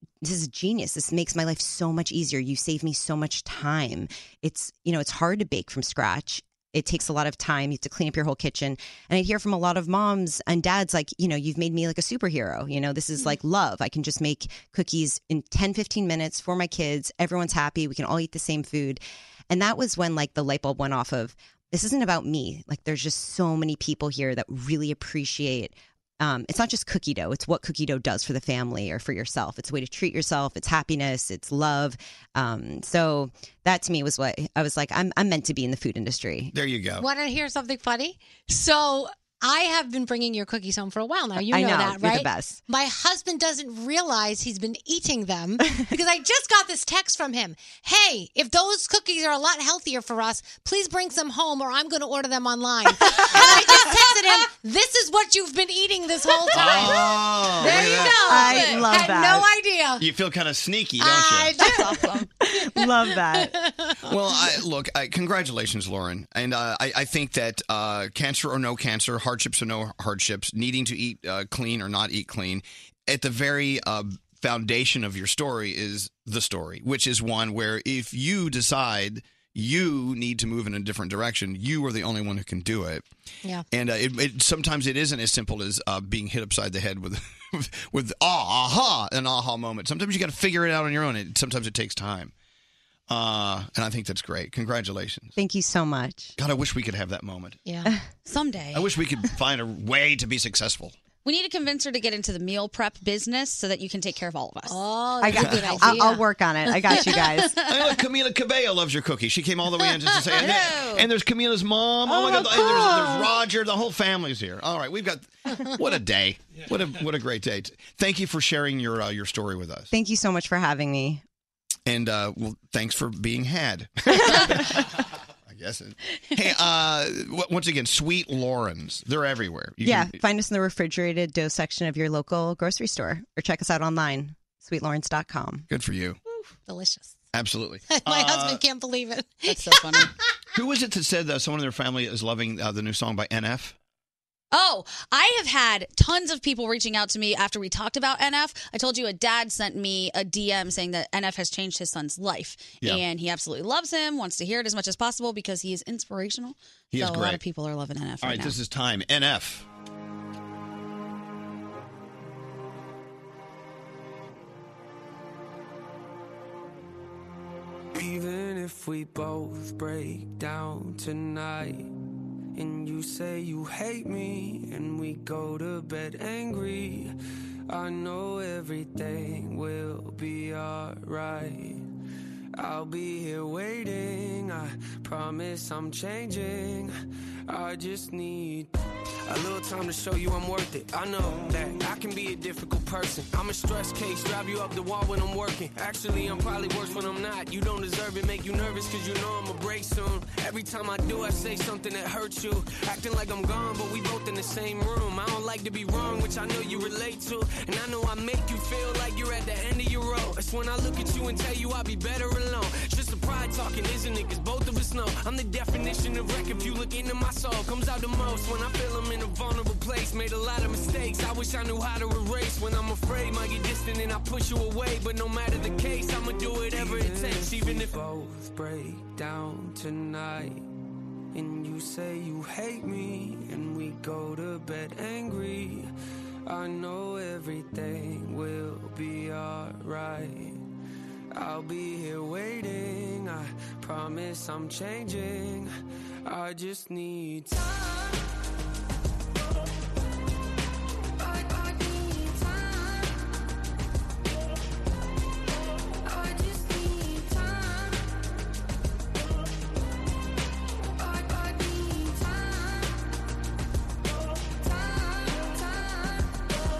This is genius. This makes my life so much easier. You save me so much time. It's, you know, it's hard to bake from scratch it takes a lot of time. You have to clean up your whole kitchen. And I hear from a lot of moms and dads, like, you know, you've made me like a superhero. You know, this is like love. I can just make cookies in 10, 15 minutes for my kids. Everyone's happy. We can all eat the same food. And that was when like the light bulb went off of this isn't about me. Like, there's just so many people here that really appreciate um, it's not just cookie dough. It's what cookie dough does for the family or for yourself. It's a way to treat yourself. It's happiness. It's love. Um, so that to me was what I was like. I'm I'm meant to be in the food industry. There you go. Want to hear something funny? So I have been bringing your cookies home for a while now. You know, I know. that, You're right? the best. My husband doesn't realize he's been eating them because I just got this text from him. Hey, if those cookies are a lot healthier for us, please bring some home or I'm going to order them online. and I just texted him, this is what you've been eating this whole time. Oh, look there at you go. that. I love Had that. no idea. You feel kind of sneaky, don't you? Uh, I Love that. well, I, look, I, congratulations, Lauren. And uh, I, I think that uh, cancer or no cancer, hardships or no hardships, needing to eat uh, clean or not eat clean, at the very uh, foundation of your story is the story, which is one where if you decide you need to move in a different direction, you are the only one who can do it. Yeah. And uh, it, it sometimes it isn't as simple as uh, being hit upside the head with with ah, aha an aha moment. Sometimes you got to figure it out on your own. It, sometimes it takes time. Uh, and I think that's great. Congratulations. Thank you so much. God, I wish we could have that moment. Yeah. Someday. I wish we could find a way to be successful. We need to convince her to get into the meal prep business so that you can take care of all of us. Oh, I got. I'll, I'll work on it. I got you guys. I know Camila Cabello loves your cookie. She came all the way in just to say, and, there- and there's Camila's mom. Oh, my Oh, God! And there's, cool. there's Roger. The whole family's here. All right, we've got what a day. What a what a great day. Thank you for sharing your uh, your story with us. Thank you so much for having me. And uh, well, thanks for being had. I guess. It, hey, uh, w- once again, Sweet Laurens. They're everywhere. You yeah, can- find us in the refrigerated dough section of your local grocery store, or check us out online, sweetlawrence.com. good for you. Delicious. Absolutely. My Uh, husband can't believe it. That's so funny. Who was it that said that someone in their family is loving uh, the new song by NF? Oh, I have had tons of people reaching out to me after we talked about NF. I told you a dad sent me a DM saying that NF has changed his son's life Yeah. and he absolutely loves him, wants to hear it as much as possible because he is inspirational. He so is a lot great. of people are loving NF. All right right, now. this is time. NF. Even if we both break down tonight, and you say you hate me, and we go to bed angry, I know everything will be alright. I'll be here waiting. I promise I'm changing. I just need a little time to show you I'm worth it. I know that I can be a difficult person. I'm a stress case, drive you up the wall when I'm working. Actually, I'm probably worse when I'm not. You don't deserve it, make you nervous, cause you know I'ma break soon. Every time I do, I say something that hurts you. Acting like I'm gone, but we both in the same room. I don't like to be wrong, which I know you relate to. And I know I make you feel like you're at the end of your rope. It's when I look at you and tell you I'll be better alone. It's just the pride talking, isn't it? Cause both of us know I'm the definition of wreck. If you look into my soul, comes out the most when I feel I'm in a vulnerable place. Made a lot of mistakes. I wish I knew how to erase when I'm afraid. Might get distant and I push you away. But no matter the case, I'ma do whatever it takes. Even if both break down tonight. And you say you hate me, and we go to bed angry. I know everything will be alright. I'll be here waiting. I promise I'm changing. I just need time. I- I need time. I just need time. I- I need time. Time, time.